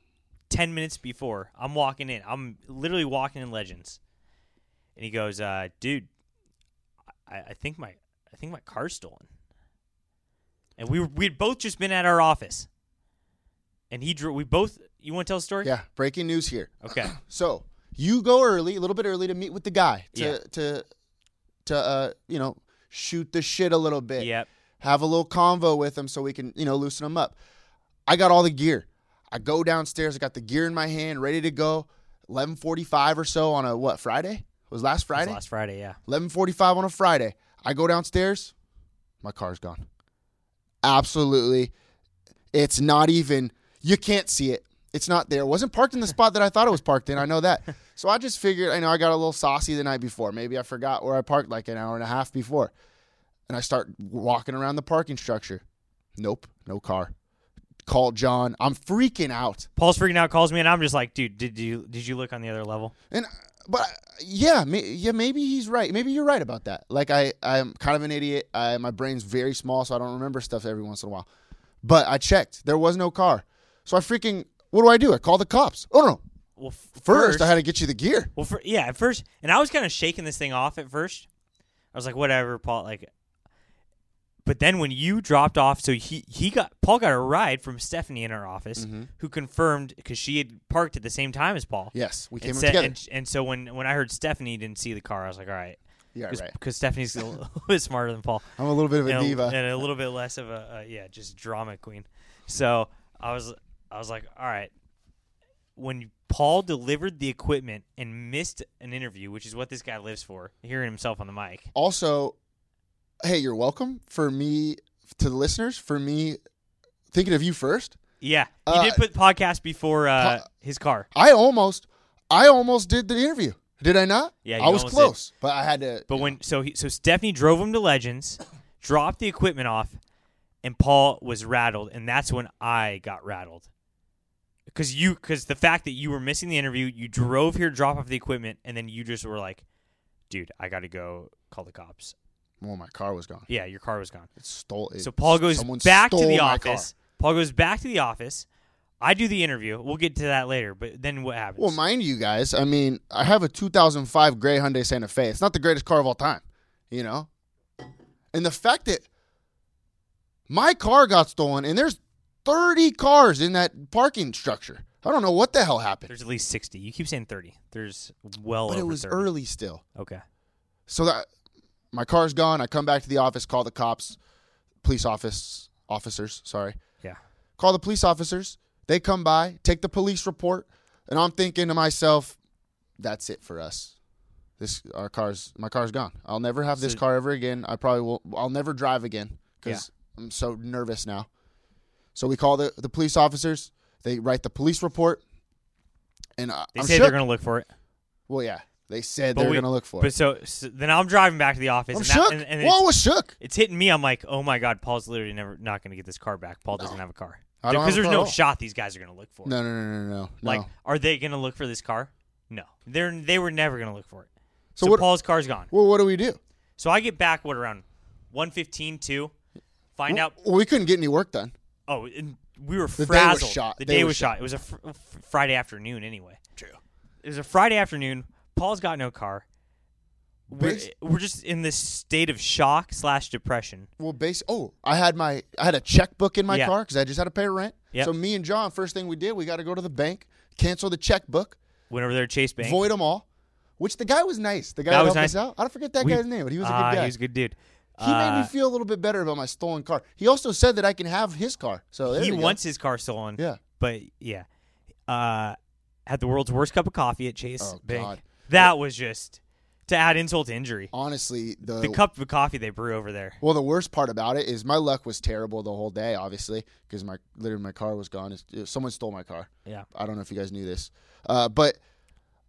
10 minutes before. I'm walking in. I'm literally walking in Legends. And he goes, uh, dude, I, I think my I think my car's stolen. And we were, we had both just been at our office. And he drew we both you want to tell the story? Yeah. Breaking news here. Okay. So you go early, a little bit early to meet with the guy to Yeah. to to uh you know shoot the shit a little bit. Yep. have a little convo with them so we can, you know, loosen them up. I got all the gear. I go downstairs. I got the gear in my hand, ready to go. 11:45 or so on a what Friday? Was last It was Friday? Last Friday, yeah. 11:45 on a Friday. I go downstairs. My car's gone. Absolutely, it's not even. You can't see it. It's not there. It wasn't parked in the spot that I thought it was parked in. I know that. So I just figured. I know I got a little saucy the night before. Maybe I forgot where I parked like an hour and a half before. And I start walking around the parking structure. Nope, no car. Call John. I'm freaking out. Paul's freaking out, calls me, and I'm just like, dude, did you did you look on the other level? And but yeah, may, yeah, maybe he's right. Maybe you're right about that. Like I, I'm kind of an idiot. I, my brain's very small, so I don't remember stuff every once in a while. But I checked. There was no car, so I freaking. What do I do? I call the cops. Oh no! Well, f- First, I had to get you the gear. Well, for, yeah, at first, and I was kind of shaking this thing off at first. I was like, whatever, Paul. Like, But then when you dropped off, so he he got Paul got a ride from Stephanie in our office, Mm-hmm. who confirmed because she had parked at the same time as Paul. Yes, we And came in said- together. And, and so when when I heard Stephanie didn't see the car, I was like, all right, Yeah, because right. Stephanie's a little bit smarter than Paul. I'm a little bit of a and diva. and a little bit less of a uh, yeah, just drama queen. So I was I was like, all right. When Paul delivered the equipment and missed an interview, which is what this guy lives for, hearing himself on the mic. also, hey, you're welcome for me to the listeners for me thinking of you first. Yeah, he Uh, did put podcast before uh, his car. I almost, I almost did the interview. Did I not? Yeah, you I was almost close, but I had to. But when so he so Stephanie drove him to Legends, dropped the equipment off, and Paul was rattled, and that's when I got rattled. Cause you, cause the fact that you were missing the interview, you drove here, drop off the equipment, and then you just were like, "Dude, I got to go call the cops." well, my car was gone. Yeah, your car was gone. It stole. It, So Paul goes someone back to stole the my car. office. Paul goes back to the office. I do the interview. We'll get to that later. But then what happens? Well, mind you guys, I mean, I have a 2005 gray Hyundai Santa Fe. It's not the greatest car of all time, you know? And the fact that my car got stolen and there's 30 cars in that parking structure. I don't know what the hell happened. there's at least sixty. You keep saying thirty. There's well But over it was 30. early still. Okay. So that my car's gone, I come back to the office, call the cops, police office officers, sorry. Yeah. call the police officers. They come by, take the police report, and I'm thinking to myself, that's it for us. This our car's my car's gone. I'll never have this So- car ever again. I probably will. I'll never drive again because I'm so nervous now. So we call the the police officers. They write the police report, and I, They I'm say sure. they're going to look for it. well, yeah, they said But they're we- gonna look for But it. so, so then I'm driving back to the office. I'm and shook. That, and, and Whoa, I it's, was shook. it's hitting me. I'm like, oh my god, Paul's literally never not going to get this car back. Paul doesn't have a car I don't have a there's car at no all. shot these guys are going to look for. it. No, no, no, no, no, no. Like, are they going to look for this car? No, they're they were never going to look for it. So So, what- Paul's car's gone. well, what do we do? So I get back what around 1:15, 2, Find out. We couldn't get any work done. Oh, and we were The day was frazzled. shot. The day, was shot. It was a fr- f- Friday afternoon anyway. True. It was a Friday afternoon. Paul's got no car. We're, eh, Basi- we're just in this state of shock slash depression. Well, base. Oh, I had my I had a checkbook in my Yeah. car because I just had to pay rent. Yep. So me and John, first thing we did, we got to go to the bank, cancel the checkbook, Went over there to Chase Bank. void them all. Which the guy was nice. The guy Guy that was helped us nice. out. I don't forget that We- guy's name, but he was a Ah, good guy. He was a good Ah. dude. Uh, He made me feel a little bit better about my stolen car. He also said that I can have his car. So there he you go. wants his car stolen. Yeah. But yeah, uh, had the world's worst cup of coffee at Chase Oh, Bank. God. That was just to add insult to injury. Honestly, the, The cup of coffee they brew over there. Well, the worst part about it is my luck was terrible the whole day, obviously, because my literally my car was gone. It's- Someone stole my car. Yeah. I don't know if you guys knew this, uh, but